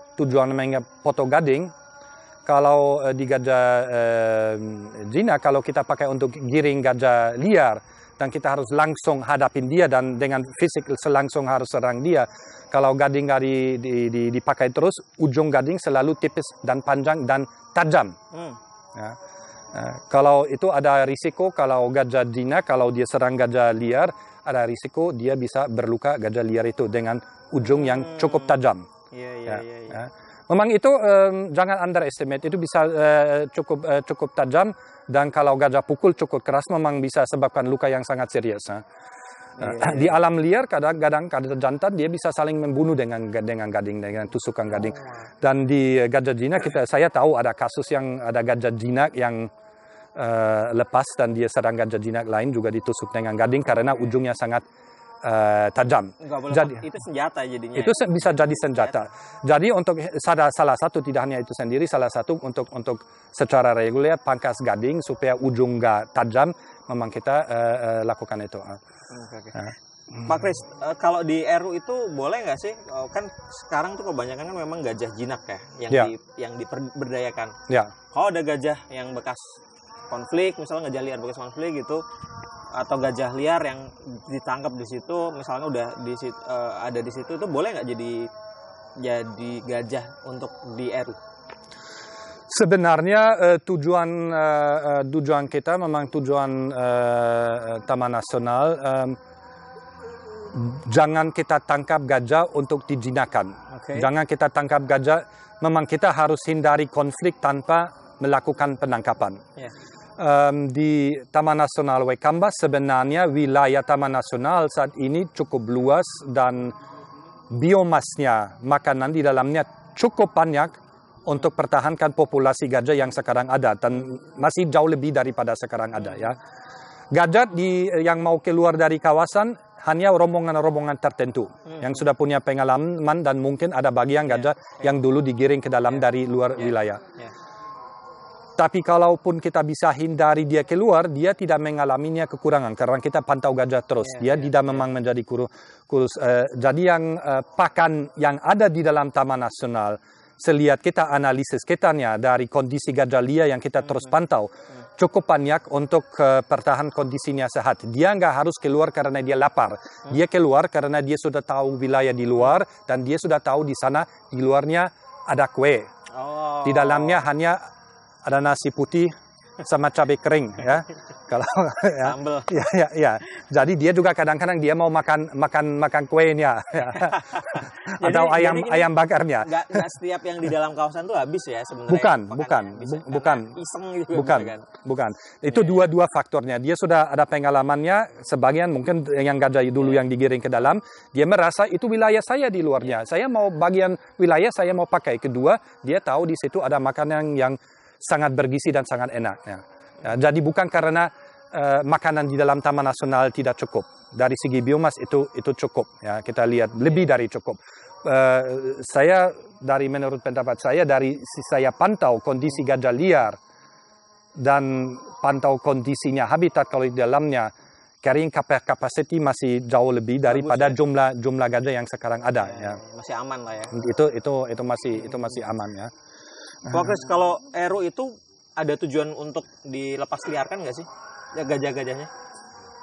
tujuan namanya potong gading kalau eh, di gajah eh, jinak kalau kita pakai untuk giring gajah liar dan kita harus langsung hadapin dia dan dengan fisik selangsung harus serang dia. Kalau gading nggak di- di- di- dipakai terus, ujung gading selalu tipis dan panjang dan tajam. Hmm. Ya. Nah, kalau itu ada risiko kalau gajah jinak kalau dia serang gajah liar ada risiko dia bisa berluka gajah liar itu dengan ujung yang cukup tajam. Iya, iya, Ya, iya, iya. ya. Memang itu em, jangan underestimate itu bisa eh, cukup eh, cukup tajam dan kalau gajah pukul cukup keras memang bisa sebabkan luka yang sangat serius. ya. Nah, Di alam liar kadang-kadang gajah jantan dia bisa saling membunuh dengan dengan gading dengan tusukan gading. Dan di gajah jinak kita saya tahu ada kasus yang ada gajah jinak yang eh, lepas dan dia serang gajah jinak lain juga ditusuk dengan gading karena ujungnya sangat uh, tajam. Boleh Jadi- itu senjata jadinya. Itu se- bisa jadi senjata. Jadi untuk salah, salah satu tidak hanya itu sendiri, salah satu untuk untuk secara reguler pangkas gading supaya ujung nggak tajam, memang kita uh, uh, lakukan itu. Uh. Oke, oke. Ya. Pak Kris, kalau di RU itu boleh nggak sih? Oh, kan sekarang tuh kebanyakan kan memang gajah jinak ya, yang Ya. di, yang diberdayakan. Ya, Kalau ada gajah yang bekas konflik, misalnya gajah liar bekas konflik gitu, atau gajah liar yang ditangkap di situ, misalnya udah di situ, eh, ada di situ, itu boleh nggak jadi jadi gajah untuk di RU? Sebenarnya eh, tujuan eh, tujuan kita memang tujuan eh, Taman Nasional em, jangan kita tangkap gajah untuk dijinakan. Oke. Jangan kita tangkap gajah. Memang kita harus hindari konflik tanpa melakukan penangkapan. Ya. Em, di Taman Nasional Waikamba sebenarnya wilayah Taman Nasional saat ini cukup luas dan biomasnya makanan di dalamnya cukup banyak untuk pertahankan populasi gajah yang sekarang ada dan masih jauh lebih daripada sekarang ada ya. Gajah di yang mau keluar dari kawasan hanya rombongan-rombongan tertentu yang sudah punya pengalaman dan mungkin ada bagian gajah yang dulu digiring ke dalam dari luar Ya. wilayah. Ya. Tapi kalaupun kita bisa hindari dia keluar, dia tidak mengalaminya kekurangan karena kita pantau gajah terus. Ya, dia ya, tidak memang menjadi kuru- kurus. Eh, jadi yang eh, pakan yang ada di dalam Taman Nasional, selihat kita analisis kitanya dari kondisi gajah liar yang kita terus pantau, cukup banyak untuk eh, pertahan kondisinya sehat. Dia nggak harus keluar karena dia lapar. Dia keluar karena dia sudah tahu wilayah di luar dan dia sudah tahu di sana di luarnya ada kue. Oh. Di dalamnya hanya ada nasi putih sama cabai kering ya. Kalau ya, ya, ya, ya. Jadi dia juga kadang-kadang dia mau makan makan makan kuenya ya. atau Jadi- ayam jadi ayam bakarnya. Nggak setiap yang di dalam kawasan tuh habis ya sebenarnya. Bukan, bukan, bu- bukan. Iseng gitu Bukan, bisa kan? bukan. Itu dua-dua faktornya. Dia sudah ada pengalamannya. Sebagian mungkin yang gajah dulu yang digiring ke dalam, dia merasa itu wilayah saya di luarnya. Saya mau bagian wilayah saya mau pakai. Kedua, dia tahu di situ ada makanan yang sangat bergizi dan sangat enak. Ya. Ya, jadi bukan karena eh, makanan di dalam Taman Nasional tidak cukup. Dari segi biomas itu itu cukup. Ya, kita lihat lebih dari cukup. Eh, saya dari menurut pendapat saya dari saya pantau kondisi gajah liar dan pantau kondisinya habitat kalau di dalamnya carrying capa- capacity masih jauh lebih daripada ya. jumlah jumlah gajah yang sekarang ada ya. Masih aman lah ya. Itu itu itu masih itu masih aman ya. Pak Kris, kalau RU itu ada tujuan untuk dilepas liarkan nggak sih? Ya gajah-gajahnya?